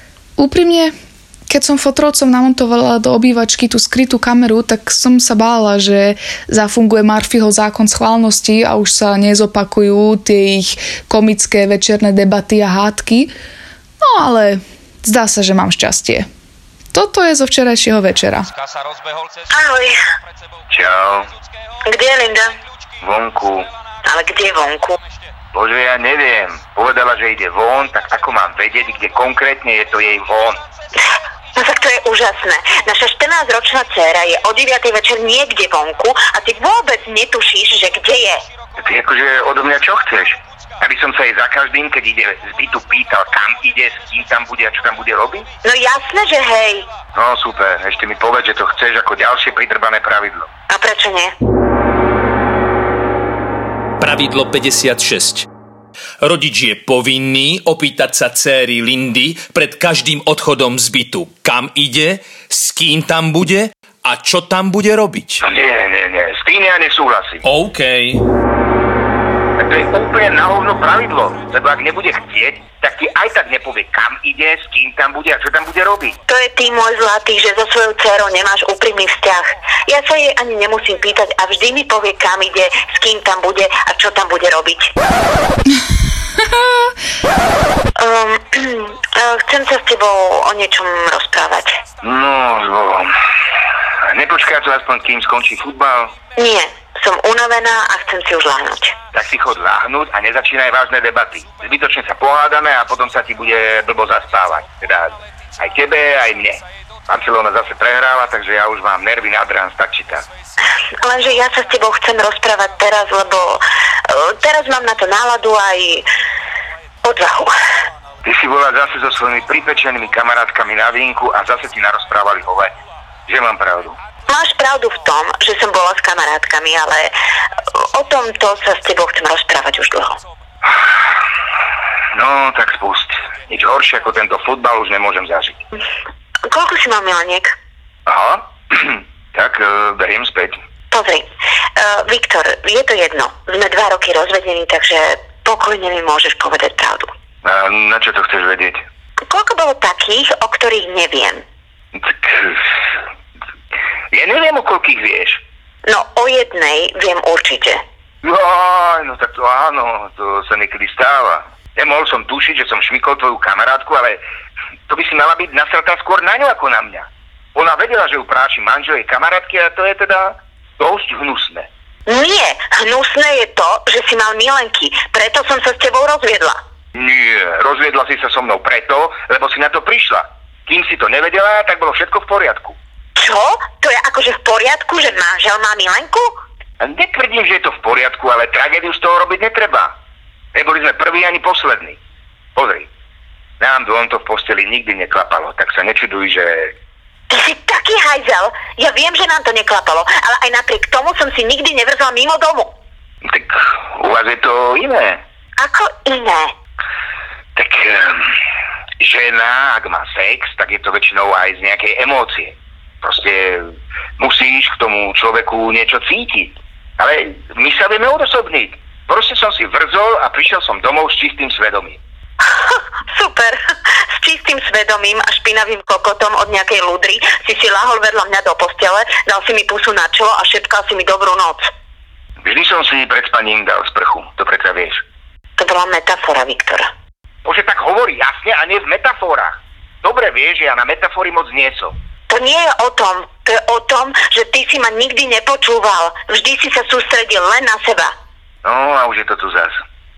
Úprimne, keď som fotrovcom namontovala do obývačky tú skrytú kameru, tak som sa bála, že zafunguje Murphyho zákon schválnosti a už sa nezopakujú tie ich komické večerné debaty a hádky. No ale zdá sa, že mám šťastie. Toto je zo včerajšieho večera. sa rozbehol cez Ahoj, pred sebou Čau, kde je Linda? vonku. Ale kde je vonku? Bože, ja neviem. Povedala, že ide von, tak ako mám vedieť, kde konkrétne je to jej von? No tak to je úžasné. Naša 14-ročná dcéra je o 9. večer niekde vonku a ty vôbec netušíš, že kde je. Ty akože odo mňa čo chceš? Aby som sa jej za každým, keď ide z bytu, pýtal, kam ide, s kým tam bude a čo tam bude robiť? No jasné, že hej. No super, ešte mi povedz, že to chceš ako ďalšie pridrbané pravidlo. A prečo nie? Pravidlo 56. Rodič je povinný opýtať sa céry Lindy pred každým odchodom z bytu, kam ide, s kým tam bude a čo tam bude robiť. No nie, nie, nie, s tým ja nesúhlasím. OK. Tak to je úplne na hovno pravidlo, lebo ak nebude chcieť, tak ti aj tak nepovie, kam ide, s kým tam bude a čo tam bude robiť. To je ty, môj zlatý, že so svojou dcérou nemáš úprimný vzťah. Ja sa jej ani nemusím pýtať a vždy mi povie, kam ide, s kým tam bude a čo tam bude robiť. um, eh, chcem sa s tebou o niečom rozprávať. No, zvolom. Nepočká to aspoň, kým skončí futbal, Nie, som unavená a chcem si už lahnúť. tak si chod láhnuť a nezačínaj vážne debaty. Zbytočne sa pohádame a potom sa ti bude blbo zastávať. Teda aj tebe, aj mne. Barcelona zase prehráva, takže ja už mám nervy na drán, tak či tak. Lenže ja sa s tebou chcem rozprávať teraz, lebo eh, teraz mám na to náladu aj odvahu. Ty si bola zase so svojimi pripečenými kamarátkami na vínku a zase ti narozprávali hovať. Že mám pravdu. Máš pravdu v tom, že som bola s kamarátkami, ale eh, o tomto sa s tebou chcem rozprávať už dlho. No, tak spust. Nič horšie ako tento futbal už nemôžem zažiť. Koľko si mal mileniek? Aha, tak e, beriem späť. Pozri, eh, Viktor, je to jedno. Sme dva roky rozvedení, takže pokojne mi môžeš povedať pravdu. A na čo to chceš vedieť? Koľko bolo takých, o ktorých neviem? Tak, ja neviem, o koľkých vieš. No o jednej viem určite. Jaj, no tak to áno, to sa niekedy stáva. Nemohol som tušiť, že som šmikol tvoju kamarátku, ale to by si mala byť nasratá skôr na ňu ako na mňa. Ona vedela, že ju práši manžel jej kamarátky a to je teda dosť hnusné. Nie, hnusné je to, že si mal milenky, preto som sa s tebou rozviedla. Nie, rozviedla si sa so mnou preto, lebo si na to prišla. Kým si to nevedela, tak bolo všetko v poriadku. Čo? To je akože v poriadku, že manžel má milenku? A Netvrdím, že je to v poriadku, ale tragédiu z toho robiť netreba. Neboli sme prví ani poslední. Pozri, nám dvom to v posteli nikdy neklapalo, tak sa nečuduj, že... Ty si taký hajzel. Ja viem, že nám to neklapalo, ale aj napriek tomu som si nikdy nevrzla mimo domu. Tak u vás je to iné. Ako iné. Tak ehm, žena, ak má sex, tak je to väčšinou aj z nejakej emócie. Proste musíš k tomu človeku niečo cítiť. Ale my sa vieme odosobniť. Proste som si vrzol a prišiel som domov s čistým svedomím. Super. S čistým svedomím a špinavým kokotom od nejakej ľudry si si lahol vedľa mňa do postele, dal si mi pusu na čelo a šepkal si mi dobrú noc. Vždy som si pred spaním dal sprchu, to predsa vieš. To bola metafora, Viktor. Bože, tak hovorí jasne a nie v metaforách. Dobre vieš, že ja na metafory moc nie som. To nie je o tom. To je o tom, že ty si ma nikdy nepočúval. Vždy si sa sústredil len na seba. No a už je to tu zas.